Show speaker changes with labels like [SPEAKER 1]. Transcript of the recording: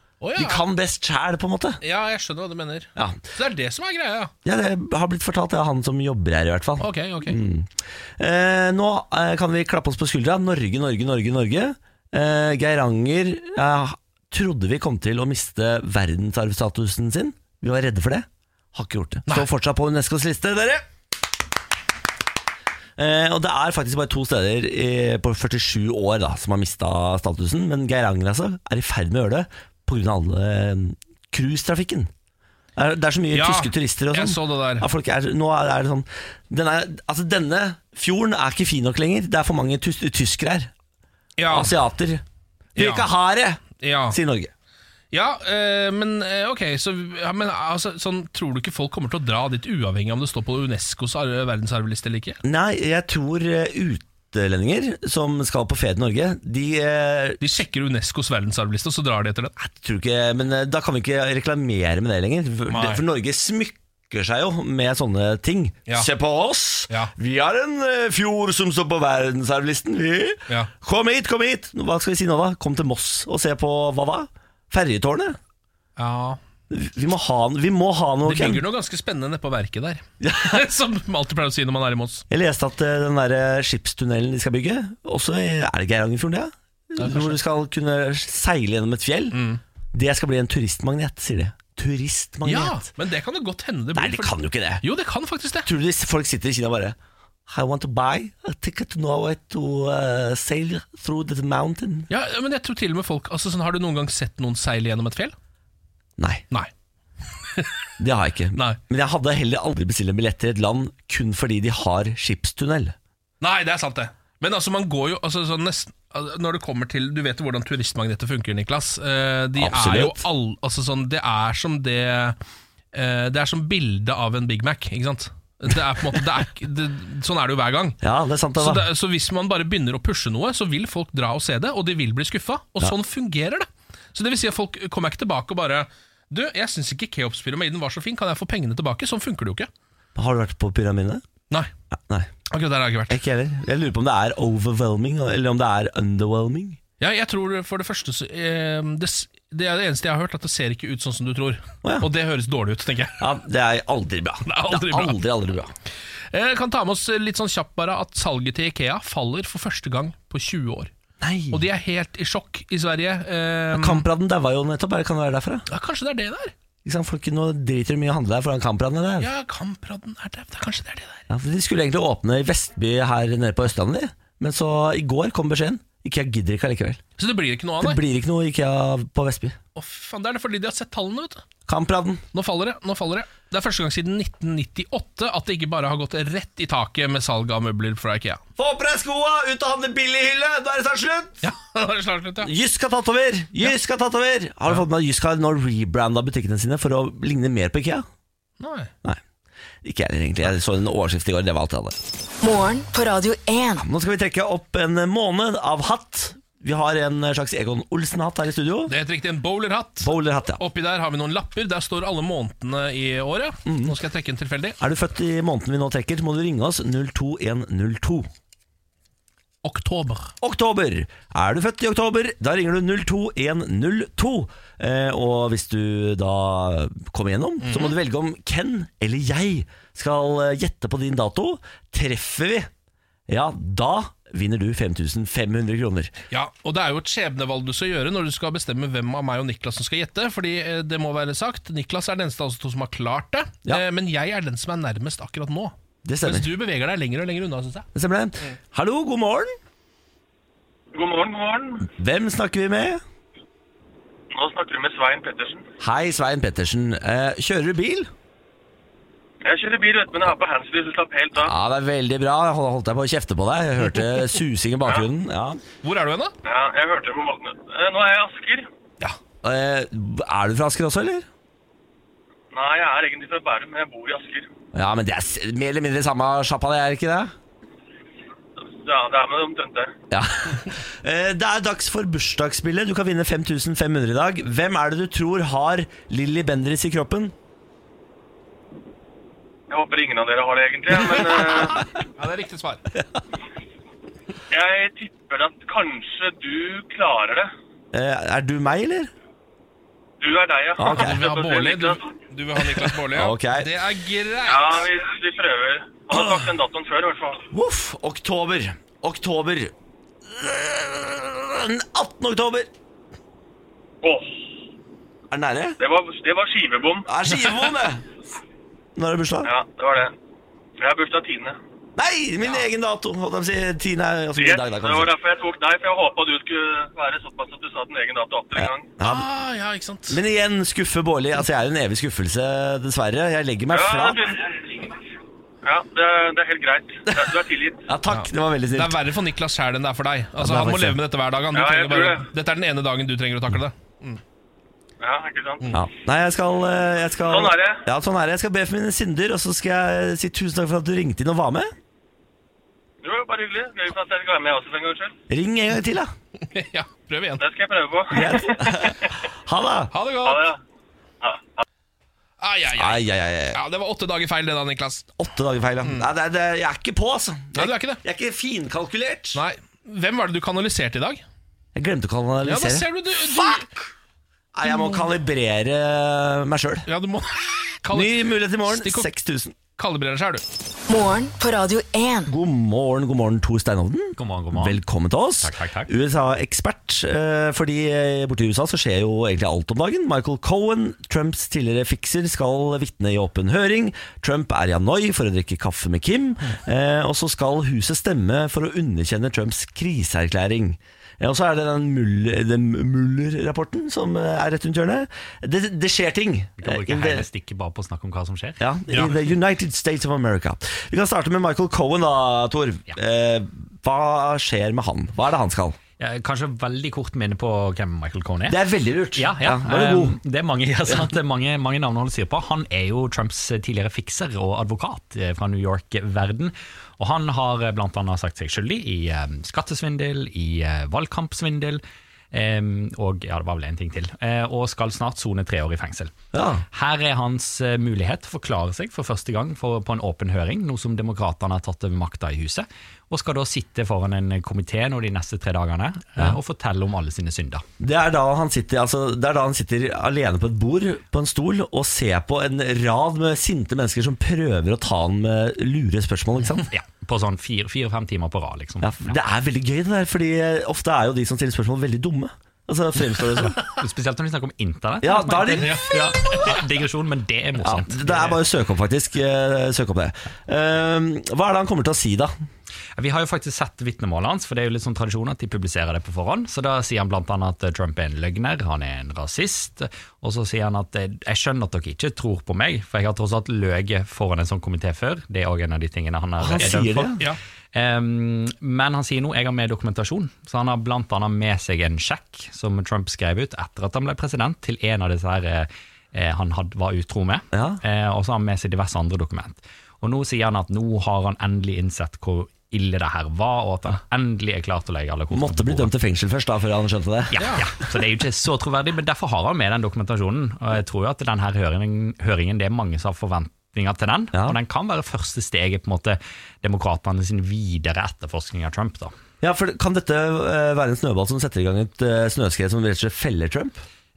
[SPEAKER 1] Å, ja.
[SPEAKER 2] De kan best sjæl, på en måte.
[SPEAKER 1] ja, jeg skjønner hva du mener.
[SPEAKER 2] Ja.
[SPEAKER 1] Så det er det som er greia, ja.
[SPEAKER 2] ja, det har blitt fortalt, det er han som jobber her, i hvert fall.
[SPEAKER 1] Ok, ok.
[SPEAKER 2] Mm. Eh, nå eh, kan vi klappe oss på skuldra. Norge, Norge, Norge, Norge. Eh, Geiranger eh, trodde vi kom til å miste verdensarvstatusen sin. Vi var redde for det. Har ikke gjort det. Står fortsatt på UNESCOs liste, dere! Eh, og det er faktisk bare to steder i, på 47 år da, som har mista statusen. Men Geiranger altså, er i ferd med å gjøre det pga. alle eh, cruisetrafikken. Det er- det er så mye
[SPEAKER 1] Ja,
[SPEAKER 2] tyske turister og
[SPEAKER 1] jeg
[SPEAKER 2] sånn.
[SPEAKER 1] så det der.
[SPEAKER 2] Ja, folk er, nå er er det sånn denne, altså denne fjorden er ikke fin nok lenger. Det er for mange tys tyskere her.
[SPEAKER 1] Ja,
[SPEAKER 2] Asiater. Vi vil
[SPEAKER 1] Ah. Ja. Ah.
[SPEAKER 2] ikke ha det,
[SPEAKER 1] ja.
[SPEAKER 2] sier Norge.
[SPEAKER 1] Ja, eh, men eh, ok, så ja, men, altså, sånn, tror du ikke folk kommer til å dra dit uavhengig om det står på UNESCOs ar- verdensarvliste eller ikke?
[SPEAKER 2] Nei, jeg tror eh, utlendinger som skal på ferie til Norge, de eh,
[SPEAKER 1] De sjekker UNESCOs verdensarvliste, og så drar de etter den.
[SPEAKER 2] jeg tror ikke, Men eh, da kan vi ikke reklamere med det lenger. For,
[SPEAKER 1] Nei.
[SPEAKER 2] for Norge smykker seg jo med sånne ting.
[SPEAKER 1] Ja.
[SPEAKER 2] Se på oss!
[SPEAKER 1] Ja.
[SPEAKER 2] Vi har en eh, fjord som står på verdensarvlisten, vi.
[SPEAKER 1] Ja.
[SPEAKER 2] Kom hit, kom hit! Hva skal vi si nå, da? Kom til Moss og se på hva da? Ferjetårnet?
[SPEAKER 1] Ja,
[SPEAKER 2] Vi må ha, vi må ha noe
[SPEAKER 1] Det ligger noe ganske spennende nede på verket der, som man alltid pleier å si når man er i Moss.
[SPEAKER 2] Jeg leste at eh, den der skipstunnelen de skal bygge Også i- er det Geirangerfjorden det? Ja, Hvor du skal kunne seile gjennom et fjell
[SPEAKER 1] Mm.
[SPEAKER 2] Det skal bli en turistmagnet, sier de
[SPEAKER 1] Ja,
[SPEAKER 2] Turistmagnet?
[SPEAKER 1] men det kan det godt hende det
[SPEAKER 2] Nei,
[SPEAKER 1] blir.
[SPEAKER 2] de
[SPEAKER 1] for-
[SPEAKER 2] kan jo ikke det
[SPEAKER 1] Jo, det kan faktisk det.
[SPEAKER 2] Tror du de, folk sitter i Kina bare I want to buy a ticket to Norway to eh, sail through the mountain
[SPEAKER 1] Ja, men jeg tror til og med folk altså, sånn, Har du noen gang sett noen seile gjennom et fjell?
[SPEAKER 2] Nei,
[SPEAKER 1] Nei.
[SPEAKER 2] det har jeg ikke
[SPEAKER 1] Nei.
[SPEAKER 2] Men jeg hadde heller aldri bestilt en billett til et land Kun fordi de har skipstunnel
[SPEAKER 1] Nei, det er sant det. Men altså, man går jo altså, sånn nesten altså, når det kommer til, Du vet jo hvordan turistmagneter funker, Niklas. Eh, de er jo
[SPEAKER 2] Absolutt.
[SPEAKER 1] all, altså, sånn, Det er som det eh, Det er som bildet av en Big Mac, ikke sant? Det er på en måte, det er, ikke- det, sånn er det jo hver gang.
[SPEAKER 2] Ja, det er sant det
[SPEAKER 1] Så,
[SPEAKER 2] da
[SPEAKER 1] det, så hvis man bare begynner å pushe noe, så vil folk dra og se det, og de vil bli skuffa. Og sånn fungerer det. Så det vil si at folk kommer ikke tilbake og bare Du, jeg syns ikke Keops-pyramiden var så fin, kan jeg få pengene tilbake? Sånn funker det jo ikke.
[SPEAKER 2] Har du vært på pyramidene?
[SPEAKER 1] Nei,
[SPEAKER 2] Nei
[SPEAKER 1] akkurat der har jeg ikke vært.
[SPEAKER 2] Ikke heller. Jeg lurer på om det er overwhelming, eller om det er underwhelming.
[SPEAKER 1] Ja, jeg tror for det første så, eh, det, s- det er det eneste jeg har hørt, at det ser ikke ut sånn som du tror.
[SPEAKER 2] Å, ja.
[SPEAKER 1] Og det høres dårlig ut, tenker jeg.
[SPEAKER 2] Ja, Det er aldri bra. Det
[SPEAKER 1] er aldri bra.
[SPEAKER 2] aldri, aldri bra.
[SPEAKER 1] Eh, Jeg kan ta med oss litt sånn kjapt bare at salget til Ikea faller for første gang på 20 år.
[SPEAKER 2] Nei.
[SPEAKER 1] Og de er helt i sjokk i Sverige. Eh,
[SPEAKER 2] Kampraden daua jo nettopp, er det kan det være derfra?
[SPEAKER 1] ja, kanskje det er det der?
[SPEAKER 2] Ikke sant? Folk nå driter de mye i å handle der foran Kampradene der. Ja.
[SPEAKER 1] Ja, Kampradden er der. Det er Kanskje det er det der.
[SPEAKER 2] for de skulle egentlig åpne i Vestby her nede på Østlandet, de. men så i går kom beskjeden. Ikea gidder ikke allikevel.
[SPEAKER 1] Så det blir ikke noe av,
[SPEAKER 2] Det
[SPEAKER 1] nei?
[SPEAKER 2] blir ikke noe Ikea på Vestby.
[SPEAKER 1] Å, faen, det er det fordi de har sett tallene, vet du.
[SPEAKER 2] Kampraden.
[SPEAKER 1] Nå faller det. nå faller Det Det er første gang siden 1998 at det ikke bare har gått rett i taket med salg av møbler fra Ikea.
[SPEAKER 2] Få på deg skoa, ut og handle billighylle, da er det snart slutt!
[SPEAKER 1] Ja, det er snart slutt, ja.
[SPEAKER 2] Jysk har tatt over! Jysk har tatt over! Har du fått med at Jysk har nå rebranda butikkene sine for å ligne mer på Ikea?
[SPEAKER 1] Nei.
[SPEAKER 2] Nei, ikke jeg heller egentlig. Jeg så en oversikt i går, det var alt jeg hadde.
[SPEAKER 3] Morgen på Radio 1.
[SPEAKER 2] Nå skal vi trekke opp en måned av hatt. Vi har en slags Egon Olsen-hatt her i studio.
[SPEAKER 1] Det heter riktig en bowlerhatt.
[SPEAKER 2] Bowlerhatt, ja.
[SPEAKER 1] Oppi der har vi noen lapper. Der står alle månedene i året.
[SPEAKER 2] Mm.
[SPEAKER 1] Nå skal jeg trekke en tilfeldig.
[SPEAKER 2] Er du født i måneden vi nå trekker, så må du ringe oss 02102.
[SPEAKER 1] Oktober.
[SPEAKER 2] Oktober! Er du født i oktober, da ringer du 02102. Eh, og hvis du da kommer gjennom, så må du velge om Ken eller jeg skal eh, gjette på din dato. Treffer vi, ja, da vinner du 5500 kroner.
[SPEAKER 1] Ja, og det er jo et skjebnevalg du skal gjøre når du skal bestemme hvem av meg og Niklas som skal gjette. Fordi eh, det må være sagt, Niklas er den eneste av oss to som har klart det.
[SPEAKER 2] Ja.
[SPEAKER 1] Eh, Men jeg er den som er nærmest akkurat nå.
[SPEAKER 2] Det stemmer.
[SPEAKER 1] Mens du beveger deg lenger og lenger unna, syns jeg.
[SPEAKER 2] Det stemmer det. Hallo, god morgen.
[SPEAKER 4] God morgen, god morgen.
[SPEAKER 2] Hvem snakker vi med?
[SPEAKER 4] Nå snakker vi med Svein Pettersen.
[SPEAKER 2] Hei, Svein Pettersen. Eh, kjører du bil?
[SPEAKER 4] Jeg kjører bil, vet du, men jeg er på handsfree, så slapp helt av.
[SPEAKER 2] Ja, det er veldig bra. Jeg Hold, holdt jeg på å kjefte på deg. Jeg hørte susing i bakgrunnen. Ja.
[SPEAKER 1] Hvor er du hen, da?
[SPEAKER 4] Ja, jeg hørte det på måten. Eh, Nå er jeg i Asker.
[SPEAKER 2] Eh, er du fra Asker også, eller?
[SPEAKER 4] Nei, jeg er egentlig fra Bærum, men jeg bor i Asker.
[SPEAKER 2] Ja, men det er s- mer eller mindre samme sjappa, det er ikke det?
[SPEAKER 4] Ja, det er med omtrent det.
[SPEAKER 2] Ja. Eh, Det er dags for bursdagsspillet. Du kan vinne 5500 i dag. Hvem er det du tror har Lilly Bendriss i kroppen?
[SPEAKER 4] Jeg håper ingen av dere har det egentlig, men eh,
[SPEAKER 1] Ja, det er riktig svar.
[SPEAKER 4] jeg tipper at kanskje du klarer det.
[SPEAKER 2] Eh, Er du meg, eller?
[SPEAKER 4] Du er deg, ja.
[SPEAKER 2] Ok.
[SPEAKER 1] Du vil ha Bårli, du, du vil ha Niklas Bårli, ja.
[SPEAKER 2] Ok.
[SPEAKER 1] Det er
[SPEAKER 4] Ja,
[SPEAKER 1] greit.
[SPEAKER 4] vi, vi prøver. Han har sagt den datoen før, i hvert fall.
[SPEAKER 2] Voff! Oktober. Oktober. Eh, Den 18. oktober.
[SPEAKER 4] Åh,
[SPEAKER 2] Er den nære?
[SPEAKER 4] det var, det var skivebom.
[SPEAKER 2] Det er skivebom, det! Når er det bursdag?
[SPEAKER 4] Ja, det var det. Jeg har bursdag 10.
[SPEAKER 2] Nei, min egen dato! Holdt jeg på å si. Tine er også
[SPEAKER 4] Yes,
[SPEAKER 2] min dag, da,
[SPEAKER 4] det var
[SPEAKER 2] kanskje.
[SPEAKER 4] derfor jeg tok deg, for jeg håpa du skulle være såpass at du sa din egen dato atter en gang.
[SPEAKER 2] Ja.
[SPEAKER 1] Ah, ja, ikke sant.
[SPEAKER 2] Men igjen, skuffe Bårli. Altså, jeg er en evig skuffelse, dessverre. Jeg legger meg
[SPEAKER 4] Ja,
[SPEAKER 2] fra.
[SPEAKER 4] det, ja det, det er helt greit. Ja, Du er tilgitt.
[SPEAKER 2] Ja, takk. Det var veldig
[SPEAKER 1] Det er
[SPEAKER 2] snilt.
[SPEAKER 1] verre for Niklas sjæl enn det er for deg. Altså,
[SPEAKER 2] det er
[SPEAKER 1] han må
[SPEAKER 2] faktisk
[SPEAKER 1] leve
[SPEAKER 2] det.
[SPEAKER 1] med dette hver dag. Han. Du
[SPEAKER 4] Ja, jeg
[SPEAKER 1] trenger bare,
[SPEAKER 4] tror
[SPEAKER 1] dette er den ene dagen du trenger å takle det.
[SPEAKER 4] Ja, ikke sant?
[SPEAKER 2] Ja. Nei, jeg skal, eh, jeg skal
[SPEAKER 4] Sånn er det.
[SPEAKER 2] Ja, sånn er det. Jeg skal be for mine synder, og så skal jeg si tusen takk for at du ringte inn og var med.
[SPEAKER 4] Det var jo bare hyggelig. Gøy for at jeg fikk være med også for en gangs skyld.
[SPEAKER 2] Ring en gang til, da.
[SPEAKER 1] ja, prøv igjen.
[SPEAKER 4] Det skal jeg prøve på.
[SPEAKER 2] Ha det.
[SPEAKER 1] Ha det
[SPEAKER 4] Ha
[SPEAKER 1] godt.
[SPEAKER 4] det. Ja. Ja.
[SPEAKER 1] Ai, ai, ai.
[SPEAKER 2] Ai, ai, ai. ai.
[SPEAKER 1] Ja, det var åtte dager feil, det da, Niklas.
[SPEAKER 2] Åtte dager feil, ja. Nei, det, det, jeg er ikke på, altså.
[SPEAKER 1] Nei, Mm. du er ikke det.
[SPEAKER 2] Jeg er ikke finkalkulert.
[SPEAKER 1] Nei. Hvem var det du kanaliserte i dag?
[SPEAKER 2] Jeg glemte å
[SPEAKER 1] Ja, da
[SPEAKER 2] kanalisere.
[SPEAKER 1] ser du, du, du
[SPEAKER 2] Fuck! Nei, jeg må kalibrere meg sjøl.
[SPEAKER 1] Ja, du må
[SPEAKER 2] Ny
[SPEAKER 1] Kali
[SPEAKER 2] mulighet i morgen.
[SPEAKER 1] Stikk opp.
[SPEAKER 2] 6000.
[SPEAKER 1] kalibrere seg, er du.
[SPEAKER 3] Morgen på Radio 1.
[SPEAKER 2] God morgen, god morgen, Tor Steinhovden.
[SPEAKER 5] God morgen, god morgen.
[SPEAKER 2] Velkommen til oss.
[SPEAKER 5] Takk, takk, takk.
[SPEAKER 2] USA-ekspert. eh, Fordi eh, borte i USA så skjer jo egentlig alt om dagen. Michael Cohen, Trumps tidligere fikser, skal vitne i åpen høring. Trump er i Hanoi for å drikke kaffe med Kim. Eh, Og så skal huset stemme for å underkjenne Trumps kriseerklæring. Ja, Og så er det den Mull- den Muller-rapporten som eh, er rett rundt hjørnet. Det, det skjer ting. Eh,
[SPEAKER 5] Vi kan bruke
[SPEAKER 2] In the-
[SPEAKER 5] hele stikket bare på å snakke om hva som skjer.
[SPEAKER 2] ja, i The United States of America. Vi kan starte med Michael Cohen da, Tor.
[SPEAKER 5] Ja.
[SPEAKER 2] Eh, hva skjer med han? Hva er det han skal?
[SPEAKER 5] Jeg kanskje veldig kort minne på hvem Michael Cohen er.
[SPEAKER 2] Det er veldig lurt.
[SPEAKER 5] ja, ja.
[SPEAKER 2] var du god?
[SPEAKER 5] Eh, det er mange, ja, sant? Det er mange, mange navn å holde styr på. Han er jo Trumps tidligere fikser og advokat eh, fra New York-verden. Og han har eh, blant annet sagt seg skyldig i eh, skattesvindel, i eh, valgkampsvindel, eh, og ja, det var vel en ting til. Eh, Og skal snart sone tre år i fengsel.
[SPEAKER 2] Ja.
[SPEAKER 5] Her er hans eh, mulighet til å forklare seg for første gang for, på en åpen høring, nå som demokratene har tatt over makta i huset, og skal da sitte foran en komité nå de neste tre dagene eh, og fortelle om alle sine synder.
[SPEAKER 2] Det, er da han sitter, altså, det er da han sitter alene på et bord, på en stol, og ser på en rad med sinte mennesker som prøver å ta han med lure spørsmål. ikke sant?
[SPEAKER 5] Ja, på sånn fire- fire-fem timer på rad, liksom.
[SPEAKER 2] Ja, det er veldig gøy, det der, fordi eh, ofte er jo de som stiller spørsmål, veldig dumme. Altså, fremstår det som.
[SPEAKER 5] Spesielt når vi snakker om internett.
[SPEAKER 2] Ja, da er det-
[SPEAKER 5] ja, ja, det er digresjon, men det er
[SPEAKER 2] Ja,
[SPEAKER 5] morsomt.
[SPEAKER 2] det er bare å søke opp, faktisk. Eh, Søk opp det. Eh, hva er det han kommer til å si, da?
[SPEAKER 5] Vi har jo faktisk sett vitnemålet hans, for det er jo litt sånn tradisjon at de publiserer det på forhånd. Så da sier han blant annet at Trump er en løgner, han er en rasist. Og så sier han at eh, jeg skjønner at dere ikke tror på meg, for jeg har tross alt løyet foran en sånn komité før. Det er òg en av de tingene han er,
[SPEAKER 2] Han
[SPEAKER 5] er
[SPEAKER 2] sier
[SPEAKER 5] dømt for.
[SPEAKER 2] det,
[SPEAKER 1] Ja.
[SPEAKER 5] Ehm, men han sier nå jeg har med dokumentasjon, så han har blant annet med seg en sjekk som Trump skrev ut etter at han ble president, til en av disse her eh, eh, han had, var utro med.
[SPEAKER 2] Ja.
[SPEAKER 5] Eh, og så har han med seg diverse andre dokument. Og nå sier han at nå har han endelig innsett hvor ille det her var, og at han endelig er klar til å legge alle kortene
[SPEAKER 2] Måtte bli dømt til fengsel først, da, før han skjønte det.
[SPEAKER 5] Ja, ja, så det er jo ikke så troverdig, men derfor har han med den dokumentasjonen. Og jeg tror jo at den her høringen, høringen det er mange som har forventninger til den,
[SPEAKER 2] Ja.
[SPEAKER 5] og den kan være første steget på en måte demokratene sin videre etterforskning av Trump da.
[SPEAKER 2] Ja, for Kan dette eh, være en snøball som setter i gang et eh, snøskred som rett og slett feller Trump?